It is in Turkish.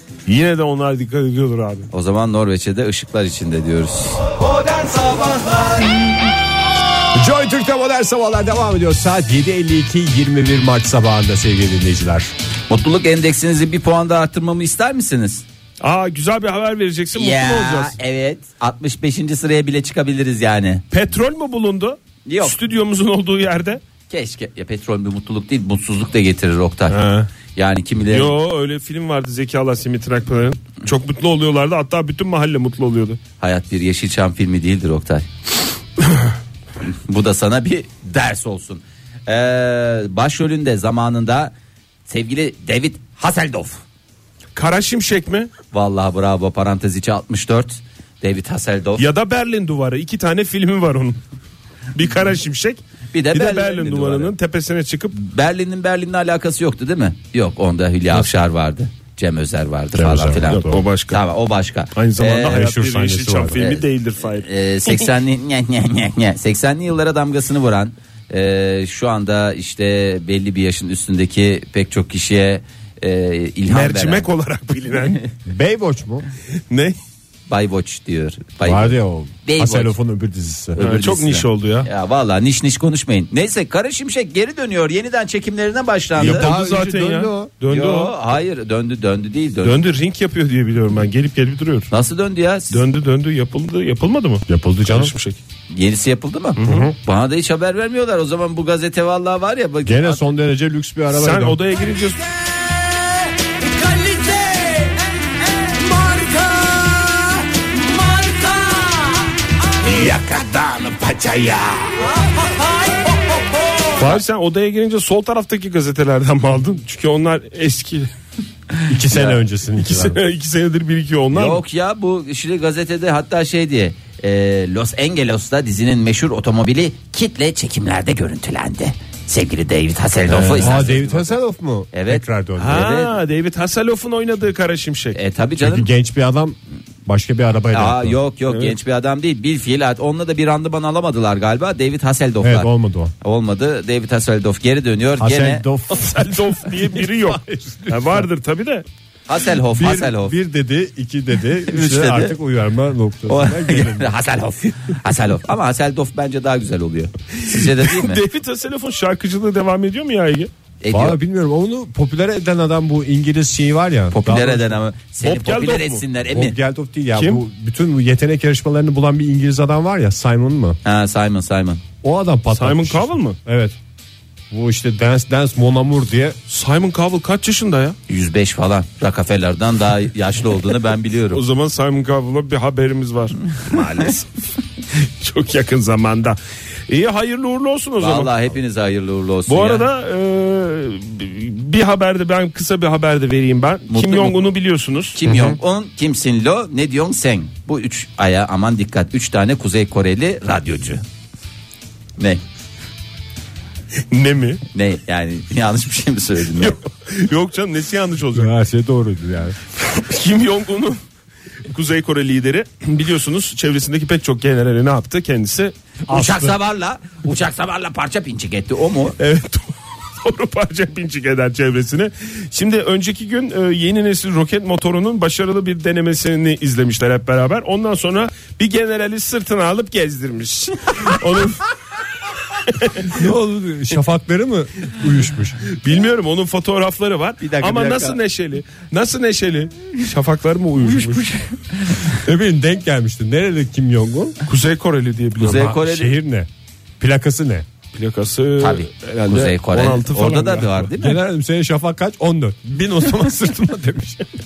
Yine de onlar dikkat ediyordur abi. O zaman Norveç'e de ışıklar içinde diyoruz. Joy Türk'te modern sabahlar devam ediyor. Saat 7.52 21 Mart sabahında sevgili dinleyiciler. Mutluluk endeksinizi bir puan daha arttırmamı ister misiniz? Aa güzel bir haber vereceksin mutlu olacağız. evet. 65. sıraya bile çıkabiliriz yani. Petrol mü bulundu? Yok. Stüdyomuzun olduğu yerde. Keşke. Ya petrol bir mutluluk değil mutsuzluk da getirir Oktay. He. Yani kimileri... Yo öyle film vardı Zeki Alasya Metin Akpınar'ın. Çok mutlu oluyorlardı hatta bütün mahalle mutlu oluyordu. Hayat bir Yeşilçam filmi değildir Oktay. Bu da sana bir ders olsun. Ee, başrolünde zamanında sevgili David Hasselhoff. Kara Şimşek mi? Vallahi bravo parantez içi 64. David Hasselhoff. Ya da Berlin Duvarı. İki tane filmi var onun. Bir Kara Şimşek. Bir de Berlin, Berlin Duvarı'nın Duvarı. tepesine çıkıp Berlin'in Berlin'le alakası yoktu değil mi? Yok onda Hülya Avşar vardı. Cem Özer vardı falan Özer, filan. yok, o başka. Tamam o başka. aynı zamanda Ee, hayat meşhur bir sahnesi Yeşilçam var. filmi Evet. değildir Fahir. Ee, 80'li nye, nye, nye, nye. 80'li yıllara damgasını vuran e, şu anda işte belli bir yaşın üstündeki pek çok kişiye e, ilham veren Mercimek olarak bilinen. Baywatch mu? ne? Baywatch diyor. Bay- Var ya o. Baywatch. Hasselhoff'un öbür dizisi. Öbür Ha, çok dizisine. niş oldu ya. Ya vallahi niş niş konuşmayın. Neyse Kara Şimşek geri dönüyor. Yeniden çekimlerine başlandı. Yapıldı Daha önce zaten ya. döndü o. Döndü Yo, o. hayır döndü döndü değil döndü. Döndü ring yapıyor diye biliyorum ben. Gelip gelip duruyor. Nasıl döndü ya? Siz- Döndü döndü yapıldı. Yapılmadı mı? Yapıldı canım. Kara Şimşek. Yenisi yapıldı mı? Bana da hiç haber vermiyorlar. O zaman bu gazete vallahi var ya. Bak, Gene son derece lüks bir araba. Sen odaya girince Fahir sen odaya girince sol taraftaki gazetelerden mi aldın? Çünkü onlar eski. iki sene öncesinin İki, sene, iki senedir birikiyor onlar. Yok ya bu işte gazetede hatta şey diye. Ee, Los Angeles'ta dizinin meşhur otomobili kitle çekimlerde görüntülendi. Sevgili David Hasselhoff'u Aa, isterseniz- David Hasselhoff mu? Evet. Tekrar döndü. Ha, David Hasselhoff'un oynadığı Kara Şimşek. E, tabii Çünkü canım. genç bir adam başka bir arabayla. Aa, yaptı. yok yok genç bir adam değil. Bir fiil at- onunla da bir randıman alamadılar galiba. David Hasselhoff'lar. Evet olmadı o. Olmadı. David Hasselhoff geri dönüyor. Gene Hasselhoff. Hasselhoff diye biri yok. Ha, vardır tabii de. Hasselhoff, Bir, Hasselhoff. bir dedi, iki dedi, üç dedi. dedi. Artık uyarma O- noktasına gelin. Hasselhoff. Hasselhoff. Ama Hasselhoff bence daha güzel oluyor. Sizce de değil mi? David Hasselhoff'un şarkıcılığı devam ediyor mu ya Ege? Ediyor. Valla bilmiyorum onu popüler eden adam bu İngiliz şeyi var ya. popüler Daha- eden ama seni Bob Geldof popüler mu? etsinler Bob emin. Geldof değil ya. Kim? Bu bütün bu yetenek yarışmalarını bulan bir İngiliz adam var ya Simon mu? Ha Simon Simon. O adam Simon patlamış. Cowell mı? Evet. Bu işte Dance Dance Mon Amour diye Simon Cowell kaç yaşında ya? 105 falan. Rockefeller'dan daha yaşlı olduğunu ben O biliyorum. zaman Simon Cowell'a bir haberimiz var. Maalesef. Çok yakın zamanda. İyi hayırlı uğurlu olsun o zaman. Vallahi hepinize hayırlı uğurlu olsun. Bu ya. arada e, bir haberde ben kısa bir haberde vereyim ben. Mutlu Kim mu? Jong-un'u biliyorsunuz. Kim Jong-un, Kim Sin Lo, ne diyorsun sen? Bu üç aya aman dikkat. Üç tane Kuzey Koreli radyocu. Ne? ne mi? Ne yani yanlış bir şey mi söyledim? ya? Yok canım nesi yanlış olacak? her şey doğruydu yani. Kim Jong-un'un Kuzey Kore lideri biliyorsunuz çevresindeki pek çok generali ne yaptı kendisi? uçak savarla, uçak savarla parça pinçik etti o mu? Evet doğru parça pinçik eder çevresini. Şimdi önceki gün e, yeni nesil roket motorunun başarılı bir denemesini izlemişler hep beraber. Ondan sonra bir generali sırtına alıp gezdirmiş. Onun ne oldu? Şafakları mı uyuşmuş? Bilmiyorum onun fotoğrafları var. Bir dakika, Ama bir dakika. nasıl neşeli? Nasıl neşeli? Şafaklar mı uyuşmuş? ne bileyim denk gelmişti. Nerede Kim Jong-un? Kuzey Koreli diye biliyorum. Kuzey Ha, Koreli. Şehir ne? Plakası ne? Plakası Tabii. herhalde Kuzey Kore. 16 falan Orada da galiba. var değil mi? Genel dedim senin şafak kaç? 14. Bin o zaman sırtıma demiş.